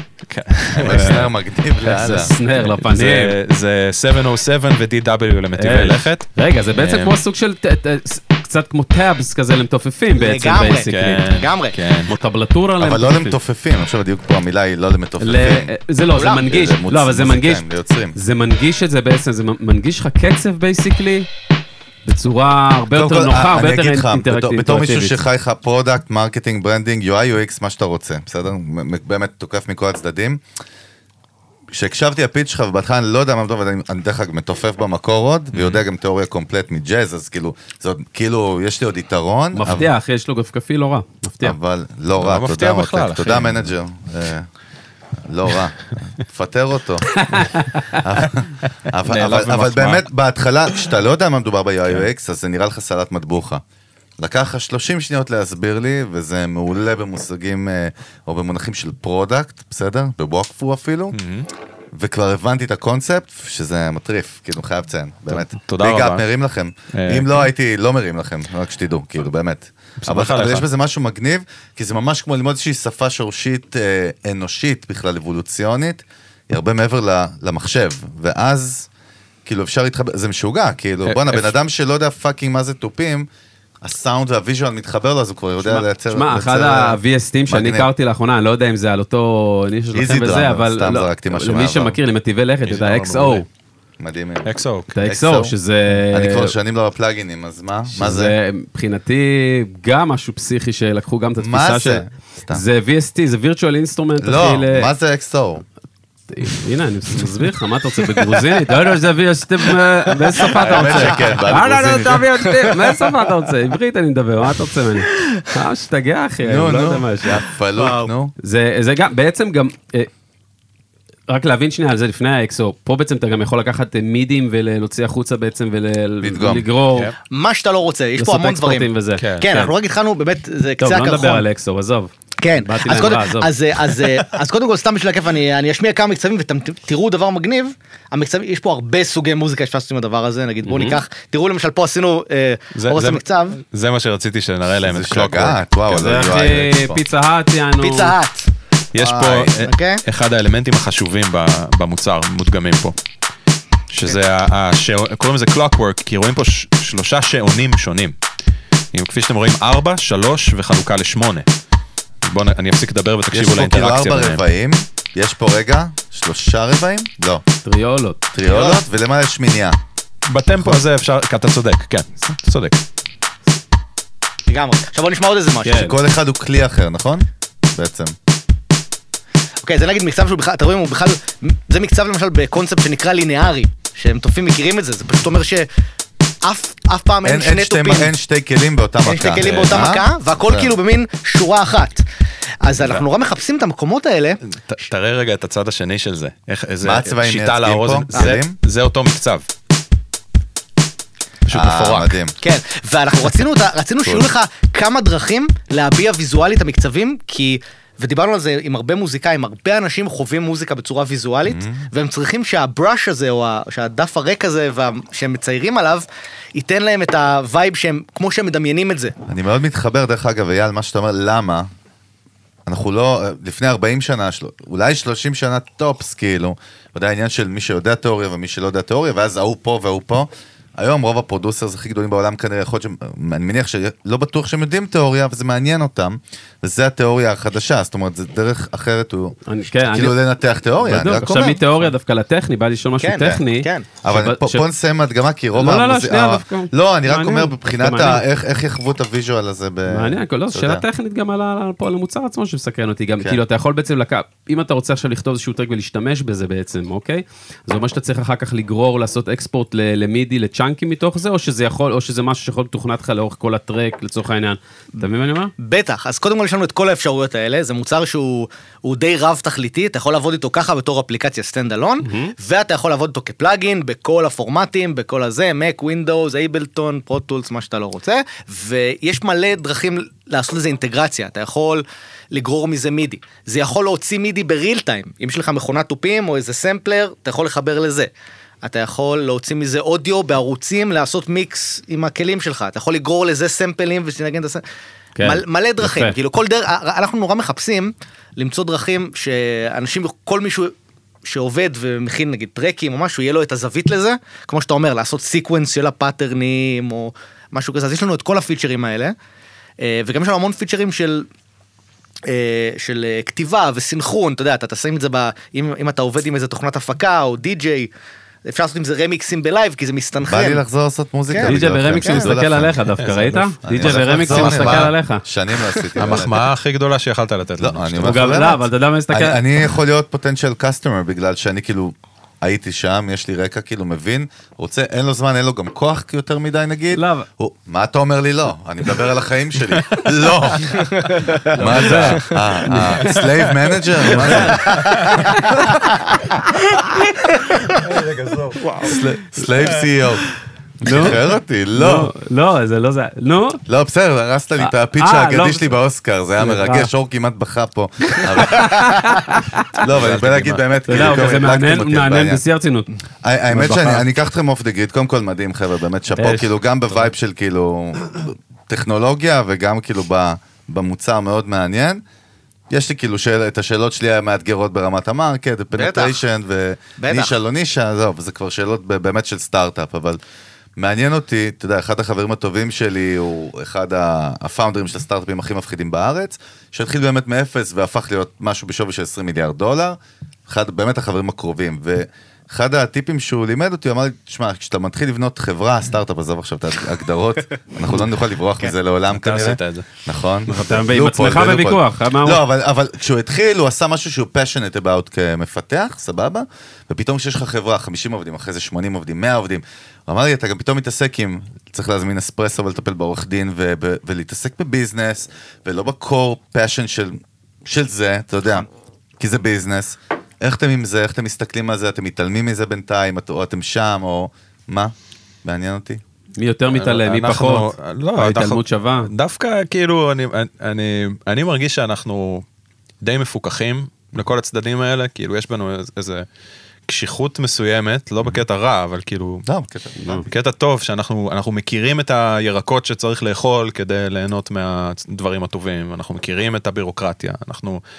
כן. סנר מגניב איזה לאללה. סנר לפנים. זה, זה 707 ו-DW למטיבי אה, לכת. רגע, זה בעצם אה, כמו סוג של, קצת כמו טאבס כזה למתופפים בעצם, לגמרי. basically. כן, לגמרי. כן. כמו טבלטורה אבל לא למתופפים. למתופפים, עכשיו הדיוק פה המילה היא לא למתופפים. זה לא, זה. מנגיש, לא, אבל זה מנגיש. זה מנגיש את זה בעצם, זה מנגיש לך קצב בייסיקלי, בצורה הרבה יותר כל, נוחה, הרבה יותר אינטראקטיבית. בתור- מישהו שחי לך פרודקט, מרקטינג, ברנדינג, UI, UX, מה שאתה רוצה, בסדר? באמת תוקף מכל הצדדים. כשהקשבתי לפיץ' שלך ובהתחלה אני לא יודע מה ואני אני דרך אגב מתופף במקור עוד, ויודע גם תיאוריה קומפלט מג'אז, אז כאילו, זה עוד, כאילו, יש לי עוד יתרון. אבל- מבטיח, יש לו גפגפי לא רע, מבטיח. אבל לא לא רע, מפתיע תודה בכלל, מותק, אחי. תודה מנג'ר. אה, לא רע, פטר אותו. אבל-. באמת, בהתחלה, כשאתה לא יודע מה מדובר ב-UX, אז זה נראה לך סלט מטבוחה. לקח לך 30 שניות להסביר לי, וזה מעולה במושגים, אה, או במונחים של פרודקט, בסדר? בווקפו אפילו. וכבר הבנתי את הקונספט, שזה מטריף, כאילו, חייב לציין, באמת. תודה ביג רבה. אפ, מרים לכם. אה, אם לא הייתי, לא מרים לכם, רק שתדעו, כאילו, באמת. אבל יש בזה משהו מגניב, כי זה ממש כמו ללמוד איזושהי שפה שורשית אה, אנושית, בכלל אבולוציונית, היא הרבה מעבר למחשב, ואז, כאילו, אפשר להתחבר, זה משוגע, כאילו, בואנה, בן אדם שלא יודע פאקינג מה זה תופים, הסאונד והוויז'ואל מתחבר לו, אז הוא כבר יודע לייצר... שמע, אחד אה, ה-VSTים שאני. הכרתי לאחרונה, אני לא יודע אם זה על אותו נישה שלכם וזה, אבל סתם לא, זרקתי משהו למי. שמכיר, למטיבי לכת, את ה-XO. מדהים. אקסו. את ה-XO, שזה... אני כבר שנים לא בפלאגינים, אז מה? מה זה? מבחינתי גם משהו פסיכי שלקחו גם את מה התפיסה זה? של... סתם. זה VST, זה virtual instrument, לא, מה זה XO? הנה, אני מסביר לך, מה אתה רוצה בגרוזינית? לא, לא, זה VST, אה, באיזה שפה אתה האמת רוצה? שכן, בא אה, לא, לא, בגרוזינית. אתה באיזה שפה אתה רוצה? עברית אני מדבר, מה אתה רוצה ממני? אה, משתגע, אחי, אני לא יודע מה יש. יא פלוט, נו. זה, זה גם, בעצם גם, אה, רק להבין שנייה על זה לפני ה-XO, פה בעצם אתה גם יכול לקחת אה, מידים ולהוציא החוצה בעצם. ולגרור, כן. מה שאתה לא רוצה, יש פה המון דברים. וזה. כן. כן, אנחנו רק התחלנו, באמת, זה טוב, קצה לא נדבר הקרחון. על אקסו, עזוב. כן, באתי אז להם קודם, רע, עזוב. אז, אז, אז קודם כל סתם בשביל הכיף אני, אני אשמיע כמה מקצבים ואתם תראו דבר מגניב, המקצבים, יש פה הרבה סוגי מוזיקה שאפשר עם הדבר הזה, נגיד בואו ניקח, תראו למשל פה עשינו אה, אורס זה- המקצב, זה מה שרציתי שנראה להם את קלוקוורק. וואו, זה UI. פיצה האט, יענו. פיצה האט, יש פה אה, אוקיי. אחד האלמנטים החשובים במוצר, מודגמים פה. שזה, השעו- קוראים לזה clockwork, כי רואים פה שלושה שעונים שונים. אם כפי שאתם רואים, ארבע, שלוש וחלוקה לשמונה. בואו, אני אפסיק לדבר יש ותקשיבו פה כאילו לאינטראקציה ארבע. רבעים, יש פה רגע, שלושה רבעים? לא, טריולות. טריולות, ולמעלה יש מניעה. בטמפו הזה אפשר, אתה צודק, כן, אתה צודק. לגמרי. עכשיו בוא נשמע עוד איזה משהו. כן. כל אחד הוא כלי אחר, נכון? בעצם. אוקיי, זה נגיד מקצב שהוא בכלל, אתה רואה, הוא בכלל, זה מקצב למשל בקונספט שנקרא לינארי, שהם תופים מכירים את זה, זה פשוט אומר שאף אף פעם אין אין שני אין שתי- תופים. אין שתי כלים באותה מכה. אין שתי כלים באותה אה? מכה, והכל זה- כאילו במין שורה אחת. אז אנחנו נורא מחפשים את המקומות האלה. ת- תראה רגע את הצד השני של זה. איך, איזה מה הצבעים שיטה. פה? זה- אותו מקצב. פשוט אה, מפורק. מדהים. כן, ואנחנו רצינו, רצינו שיהיו לך כמה דרכים להביע ויזואלית את המקצבים, כי, ודיברנו על זה עם הרבה מוזיקאים, הרבה אנשים חווים מוזיקה בצורה ויזואלית, והם צריכים שהבראש הזה, או שהדף הריק הזה, וה- שהם מציירים עליו, ייתן להם את הווייב שהם, כמו שהם מדמיינים את זה. אני מאוד מתחבר, דרך אגב, אייל, מה שאתה אומר, למה? אנחנו לא, לפני 40 שנה, של- אולי 30 שנה טופס, כאילו, אתה יודע, העניין של מי שיודע תיאוריה ומי שלא יודע תיאוריה, ואז ההוא פה וההוא פה. היום רוב הפרודוסרס הכי גדולים בעולם כנראה, יכול להיות אני מניח שלא בטוח שהם יודעים תיאוריה, אבל זה מעניין אותם, וזה התיאוריה החדשה, זאת אומרת, זה דרך אחרת, הוא אני- כן, כאילו אני- לנתח תיאוריה, אני בדיוק, רק עכשיו אומר. מתיאוריה דווקא לטכני, בא לי לשאול משהו כן, טכני. כן. אבל ש- פה נסיים הדגמה, כי רוב לא, לא, לא, שנייה, ה- דווקא. לא, אני רק אומר, מבחינת איך איך יחוו את הוויז'ואל הזה ב... מעניין, לא, שאלה. טכנית גם על המוצר עצמו שמסקרן אותי, גם כן. כאילו אתה יכול בעצם לקחת, אם אתה רוצה עכשיו לכתוב איזשהו טרק ולהשתמש בזה בעצם, אוקיי? זה אומר שאתה צריך אחר כך לגרור, לעשות אקספורט ל- למידי, לצ'אנל צ'אנקים מתוך זה, או שזה יכול, או שזה משהו שיכול לתוכנת לך לאורך כל הטרק, לצורך העניין. אתה מבין מה אני אומר? בטח, אז קודם כל יש לנו את כל האפשרויות האלה, זה מוצר שהוא הוא די רב תכליתי, אתה יכול לעבוד איתו ככה בתור אפליקציה סטנד אלון, ואתה יכול לעבוד איתו כפלאגין בכל הפורמטים, בכל הזה, Mac, Windows, אייבלטון, פרוטולס, מה שאתה לא רוצה, ויש מלא דרכים לעשות לזה אינטגרציה, אתה יכול לגרור מזה מידי, זה יכול להוציא מידי בריל טיים, אם יש לך מכונת תופים או איזה סמפלר, אתה יכול לחבר לזה. אתה יכול להוציא מזה אודיו בערוצים, לעשות מיקס עם הכלים שלך, אתה יכול לגרור לזה סמפלים ושתנגן את הסמפל. כן, מל, מלא דרכים, יפה. כאילו כל דרך, אנחנו נורא מחפשים למצוא דרכים שאנשים, כל מישהו שעובד ומכין נגיד טרקים או משהו, יהיה לו את הזווית לזה, כמו שאתה אומר, לעשות סיקוונס של הפאטרנים או משהו כזה, אז יש לנו את כל הפיצ'רים האלה, אה, וגם יש לנו המון פיצ'רים של... אה, של אה, כתיבה וסינכרון, אתה יודע, אתה תשים את זה, ב, אם, אם אתה עובד עם איזה תוכנת הפקה או די-ג'יי, אפשר לעשות עם זה רמיקסים בלייב כי זה מסתנכרן. בא לי לחזור לעשות מוזיקה. כן. בגללכם. ורמיקסים תודה מסתכל. עליך דווקא, איזה ראית? אני הולך ורמיקסים מסתכל אני- עליך. שנים לא עשיתי. המחמאה הכי גדולה שיכלת לתת לא, לנו. אני שאתה- אומר לך באמת. לא, אבל אתה יודע מה מסתכל- אני- אני יכול להיות פוטנציאל קסטומר בגלל שאני כאילו הייתי שם, יש לי רקע כאילו מבין, רוצה, אין לו זמן, אין לו גם כוח יותר מדי נגיד. לא. הוא- מה אתה אומר לי לא? אני מדבר על החיים שלי. לא. מה זה? סלייב מנג'ר? מה זה? סלייב CEO. שחרר אותי, לא. לא, זה לא זה. נו, לא, בסדר, הרסת לי את אה, הפיץ' אה, האגדי לא, שלי באוסקר, זה היה. מרגש, אור כמעט בכה פה. לא, אבל אני בא להגיד באמת, כאילו, הדלקתם מעניין. בשיא הרצינות. האמת שאני אקח אתכם אוף דה גריד, קודם כל מדהים חבר'ה, באמת שאפו. כאילו גם בווייב של כאילו טכנולוגיה וגם כאילו ב- במוצר מאוד מעניין. יש לי כאילו שאל- את השאלות שלי המאתגרות ברמת המרקט, הפנטריישן ונישה לא נישה, זהו, זה כבר שאלות באמת של סטארט-אפ, אבל מעניין אותי, אתה יודע, אחד החברים הטובים שלי הוא אחד הפאונדרים של הסטארט-אפים הכי מפחידים בארץ, שהתחיל באמת מאפס והפך להיות משהו בשווי של 20 מיליארד דולר, אחד באמת החברים הקרובים, ואחד הטיפים שהוא לימד אותי, הוא אמר לי, תשמע, כשאתה מתחיל לבנות חברה, סטארט-אפ, עזוב עכשיו את ההגדרות, אנחנו לא נוכל לברוח מזה לעולם אתה כנראה. עשית את זה. נכון. אתה עם עצמך. בוויכוח, לא, אבל, כשהוא התחיל, הוא עשה משהו שהוא passionate about כמפתח, סבבה? ופתאום כשיש לך חברה, 50 עובדים, אחרי זה 80 עובדים, 100 עובדים, הוא אמר לי, אתה גם פתאום מתעסק עם, צריך להזמין אספרסו ולטפל בעורך דין, ולהתעסק בביזנס, ולא בקור passion של, של זה, אתה יודע, כי זה ביזנס. איך אתם עם זה, איך אתם מסתכלים על זה, אתם מתעלמים מזה בינתיים, או אתם שם, או מה? מעניין אותי. מי יותר מתעלם, מי אנחנו- פחות. לא, ההתעלמות שווה. דווקא כאילו, אני, אני, אני מרגיש שאנחנו די מפוקחים לכל הצדדים האלה, כאילו יש בנו איז- איזה קשיחות מסוימת, לא בקטע רע, אבל כאילו... לא, בקטע- לא. בקטע טוב, שאנחנו אנחנו מכירים את הירקות שצריך לאכול כדי ליהנות מהדברים הטובים, אנחנו מכירים את הבירוקרטיה, אנחנו